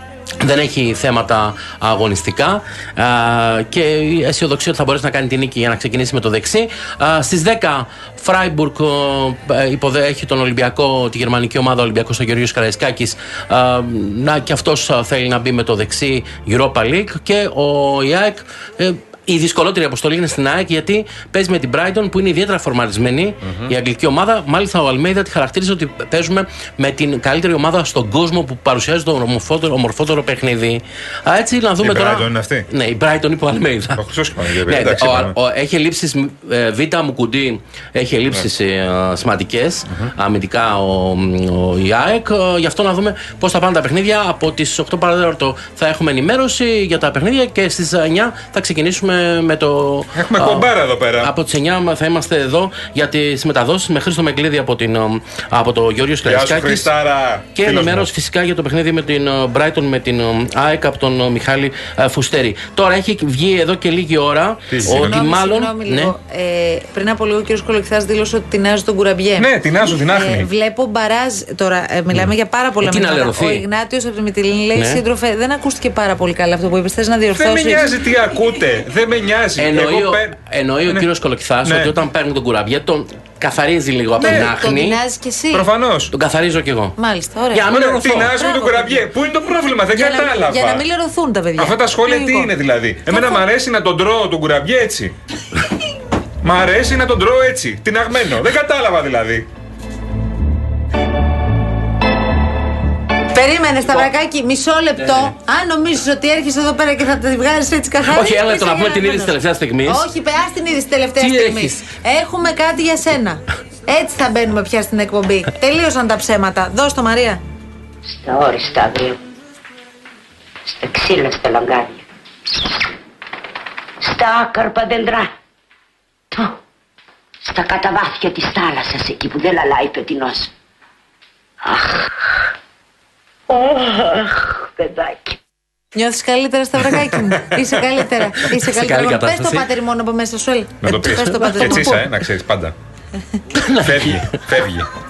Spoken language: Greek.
δεν έχει θέματα αγωνιστικά α, και αισιοδοξία ότι θα μπορέσει να κάνει την νίκη για να ξεκινήσει με το δεξί. Α, στις 10 Φράιμπουργκ ε, υποδέχει τον Ολυμπιακό, τη γερμανική ομάδα Ολυμπιακό ο Γεωργίος Καραϊσκάκης Α, να και αυτός α, θέλει να μπει με το δεξί Europa League και ο ΙΑΕΚ ε, Η δυσκολότερη αποστολή είναι στην ΑΕΚ γιατί παίζει με την Brighton που είναι ιδιαίτερα φορματισμένη, η αγγλική ομάδα. Μάλιστα, ο Αλμέιδα τη χαρακτήριζε ότι παίζουμε με την καλύτερη ομάδα στον κόσμο που παρουσιάζει το ομορφότερο, ομορφότερο παιχνίδι. Α, Έτσι, να δούμε τώρα. Brighton είναι αυτή? Ναι, η Brighton είπε ο Αλμέιδα. Ο Χρυσός και ο Παναγιώτης, Ναι, εντάξει, ο- είπαμε. ο- έχει λήψει. Ε, Β. Μουκουντή έχει λήψει Ναι. σημαντικέ αμυντικά ο, ο η ΑΕΚ. Ε, Γι' αυτό να δούμε πώ θα πάνε τα παιχνίδια. Από τι 8 παρατέταρτο θα έχουμε ενημέρωση για τα παιχνίδια και στι 9 θα ξεκινήσουμε με το. Έχουμε α, κομπάρα εδώ πέρα. Από τι 9 θα είμαστε εδώ για τι μεταδόσει με Χρήστο Μεγκλίδη από, την, ε, από το Γιώργο Γεια σου, Σκλαρσκάκη. Χριστάρα. Και Φίλος μου. ενημέρωση φυσικά για το παιχνίδι με την ε, Brighton με την ε, ΑΕΚ από τον ε, Μιχάλη ε, Φουστέρη. Τώρα έχει βγει εδώ και λίγη ώρα Τι ότι συγγνώμη, μάλλον. Συγγνώμη ναι. λίγο. Ε, πριν από λίγο ο κ. Κολοκυθά δήλωσε ότι τεινάζει τον κουραμπιέ. Ναι, τεινάζω την Ε, άχνη. Ναι. βλέπω μπαράζ. Τώρα ε, μιλάμε για πάρα πολλά Ε, τι να μηνύματα. λερωθεί. Ο Ιγνάτιο από τη Μητυλίνη λέει: Ναι. Σύντροφε, δεν ακούστηκε πάρα πολύ καλά αυτό που είπε. Θε να Δεν με διορθώσει. νοιάζει τι ακούτε. Δεν με νοιάζει. Εννοεί, Εγώ ο, παίρνω- εννοεί ο Ναι. κύριο Κολοκυθά Ναι. ότι όταν παίρνει τον κουραμπιέ τον καθαρίζει λίγο από Ναι. την Τον άχνη. τεινάζει Ε, κι εσύ. Προφανώ. Τον καθαρίζω κι εγώ. Μάλιστα, ωραία. Για να μην Ωραία, λερωθώ. τεινάζουμε τον Μπράβο, κουραμπιέ. Πού είναι το πρόβλημα, δεν Για να- κατάλαβα. για να μην λερωθούν τα παιδιά. Αυτά τα σχόλια τι Λογικό. είναι δηλαδή. Εμένα Καθόλου. μ' αρέσει να τον τρώω τον κουραμπιέ έτσι. Μ' αρέσει να τον τρώω έτσι, τειναγμένο. Δεν κατάλαβα δηλαδή. Λοιπόν, Περίμενε, Σταυρακάκι, μισό λεπτό. ναι, Αν νομίζει ότι έρχεσαι εδώ πέρα και θα τη βγάλει έτσι καθαρά. Όχι, έλα είσαι τώρα να πούμε την γελαμένος. είδηση τελευταία στιγμή. Όχι, πε, ας την είδηση τελευταία Τι στιγμή. έχεις? Έχουμε κάτι για σένα. Έτσι θα μπαίνουμε πια στην εκπομπή. Τελείωσαν τα ψέματα. Δώσ' το, Μαρία. στα όριστα αυγρίου, στα ξύλα στα λαγκάδια, στα άκαρπα δέντρα, Του, στα καταβάθια της θάλασσας εκεί που δεν λαλάει το τεινός. Αχ, αχ, παιδάκι. Νιώθει καλύτερα, Σταυρακάκι μου. Είσαι καλύτερα. Είσαι καλή καλύτερα. Πε το κατάσταση. πατέρι μόνο από μέσα σου, έλα. Ε, Να το πει. Πες το πατέρι Έτσι μόνο. είσαι, ε, να ξέρει πάντα. φεύγει, φεύγει.